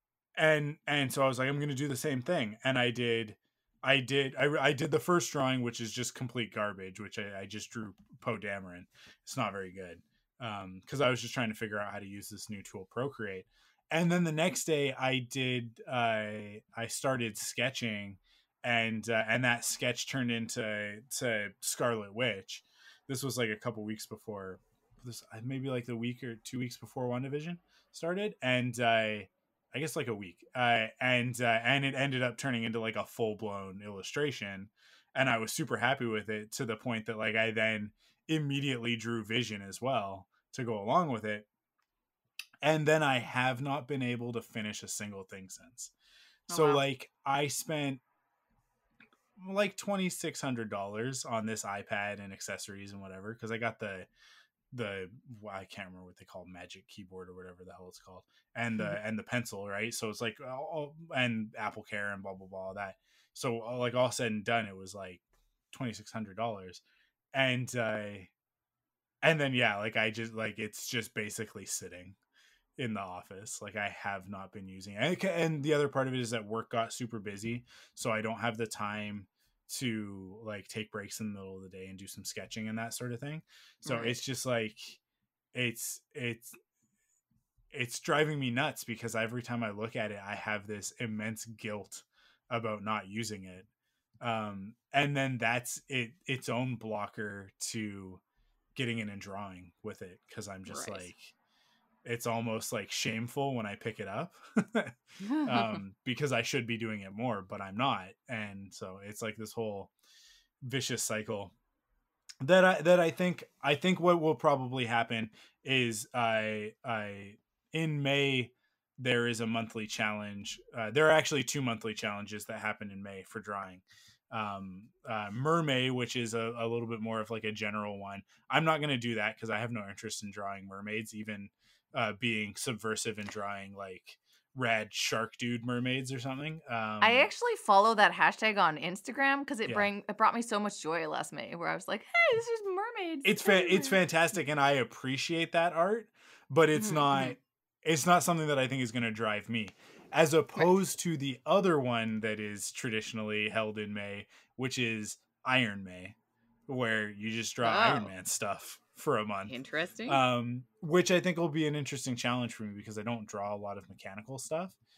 and and so I was like, I'm gonna do the same thing, and I did. I did. I, I did the first drawing, which is just complete garbage, which I, I just drew Poe Dameron. It's not very good because I was just trying to figure out how to use this new tool, Procreate. And then the next day, I did. Uh, I started sketching, and uh, and that sketch turned into to Scarlet Witch. This was like a couple weeks before this, uh, maybe like the week or two weeks before WandaVision started, and uh, I guess like a week, uh, and uh, and it ended up turning into like a full blown illustration, and I was super happy with it to the point that like I then immediately drew Vision as well to go along with it, and then I have not been able to finish a single thing since. Oh, so wow. like I spent like twenty six hundred dollars on this iPad and accessories and whatever because I got the the I can't remember what they call Magic Keyboard or whatever the hell it's called, and the and the pencil, right? So it's like oh, and Apple Care and blah blah blah that. So like all said and done, it was like twenty six hundred dollars, and uh, and then yeah, like I just like it's just basically sitting in the office. Like I have not been using it, and the other part of it is that work got super busy, so I don't have the time to like take breaks in the middle of the day and do some sketching and that sort of thing. So right. it's just like it's it's it's driving me nuts because every time I look at it, I have this immense guilt about not using it. Um, and then that's it its own blocker to getting in and drawing with it because I'm just right. like it's almost like shameful when I pick it up um, because I should be doing it more, but I'm not. And so it's like this whole vicious cycle that I that I think I think what will probably happen is I I in May there is a monthly challenge. Uh, there are actually two monthly challenges that happen in May for drawing. Um, uh, MerMay, which is a, a little bit more of like a general one. I'm not going to do that because I have no interest in drawing mermaids, even uh, being subversive and drawing like rad shark dude mermaids or something. Um, I actually follow that hashtag on Instagram because it yeah. bring it brought me so much joy last May, where I was like, "Hey, this is mermaids." It's fa- it's fantastic, and I appreciate that art, but it's mm-hmm. not mm-hmm. it's not something that I think is going to drive me. As opposed right. to the other one that is traditionally held in May, which is Iron May, where you just draw oh. Iron Man stuff for a month. Interesting. Um, which I think will be an interesting challenge for me because I don't draw a lot of mechanical stuff.